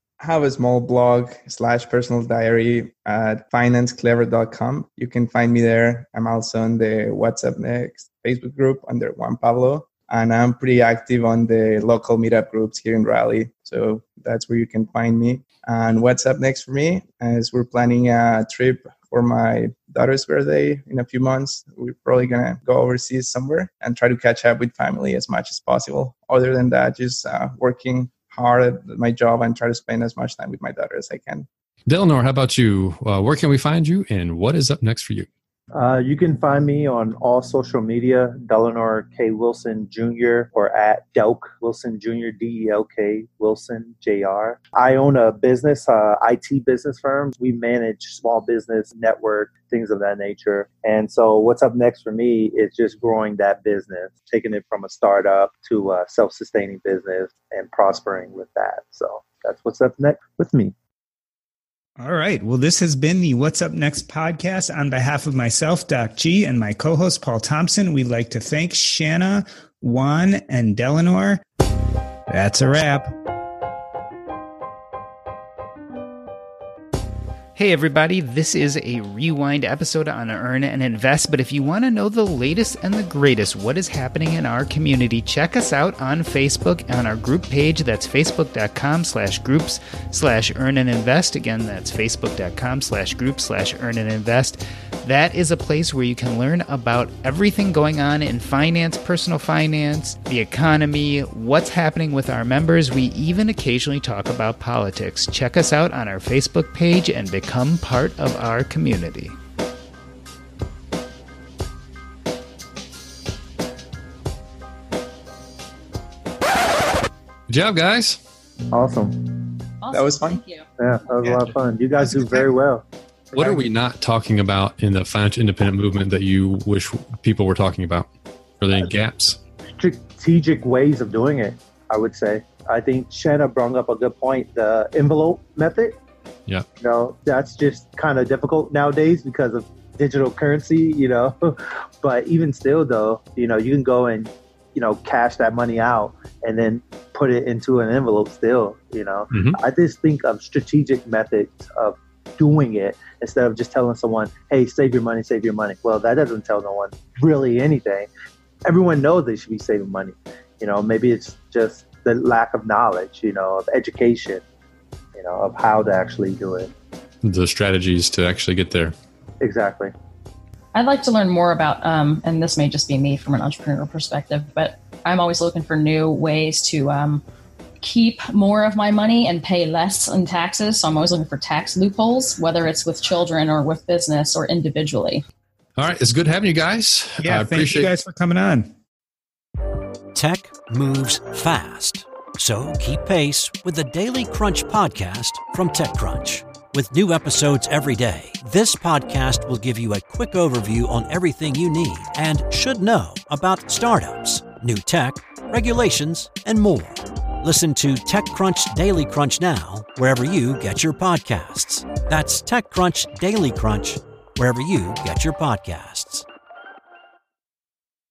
I have a small blog slash personal diary at financeclever.com. You can find me there. I'm also on the What's Up Next Facebook group under Juan Pablo and I'm pretty active on the local meetup groups here in Raleigh. So that's where you can find me. And what's up next for me is we're planning a trip for my daughter's birthday in a few months. We're probably gonna go overseas somewhere and try to catch up with family as much as possible. Other than that, just uh, working hard at my job and try to spend as much time with my daughter as I can. Delano, how about you? Uh, where can we find you, and what is up next for you? Uh, you can find me on all social media, Delano K. Wilson Jr. or at Delk Wilson Jr. D E L K Wilson Jr. I own a business, uh, IT business firm. We manage small business network, things of that nature. And so, what's up next for me is just growing that business, taking it from a startup to a self sustaining business and prospering with that. So, that's what's up next with me. All right. Well, this has been the What's Up Next podcast. On behalf of myself, Doc G, and my co host, Paul Thompson, we'd like to thank Shanna, Juan, and Delano. That's a wrap. Hey, everybody, this is a rewind episode on Earn and Invest. But if you want to know the latest and the greatest, what is happening in our community, check us out on Facebook on our group page. That's facebook.com slash groups slash earn and invest. Again, that's facebook.com slash groups slash earn and invest. That is a place where you can learn about everything going on in finance, personal finance, the economy, what's happening with our members. We even occasionally talk about politics. Check us out on our Facebook page and become part of our community. Good job, guys. Awesome. awesome. That was fun. Thank you. Yeah, that was a lot of fun. You guys do very well. What are we not talking about in the financial independent movement that you wish people were talking about? Are there any uh, gaps? Strategic ways of doing it, I would say. I think Shanna brought up a good point. The envelope method. Yeah. You know, that's just kind of difficult nowadays because of digital currency, you know. but even still, though, you know, you can go and you know, cash that money out and then put it into an envelope still, you know. Mm-hmm. I just think of strategic methods of doing it instead of just telling someone, hey, save your money, save your money. Well, that doesn't tell no one really anything. Everyone knows they should be saving money. You know, maybe it's just the lack of knowledge, you know, of education, you know, of how to actually do it. The strategies to actually get there. Exactly. I'd like to learn more about, um, and this may just be me from an entrepreneur perspective, but I'm always looking for new ways to um, keep more of my money and pay less in taxes. So I'm always looking for tax loopholes, whether it's with children or with business or individually. All right, it's good having you guys. Yeah, I thank you guys for coming on. Tech moves fast, so keep pace with the Daily Crunch podcast from TechCrunch. With new episodes every day, this podcast will give you a quick overview on everything you need and should know about startups, new tech, regulations, and more. Listen to TechCrunch Daily Crunch now, wherever you get your podcasts. That's TechCrunch Daily Crunch, wherever you get your podcasts.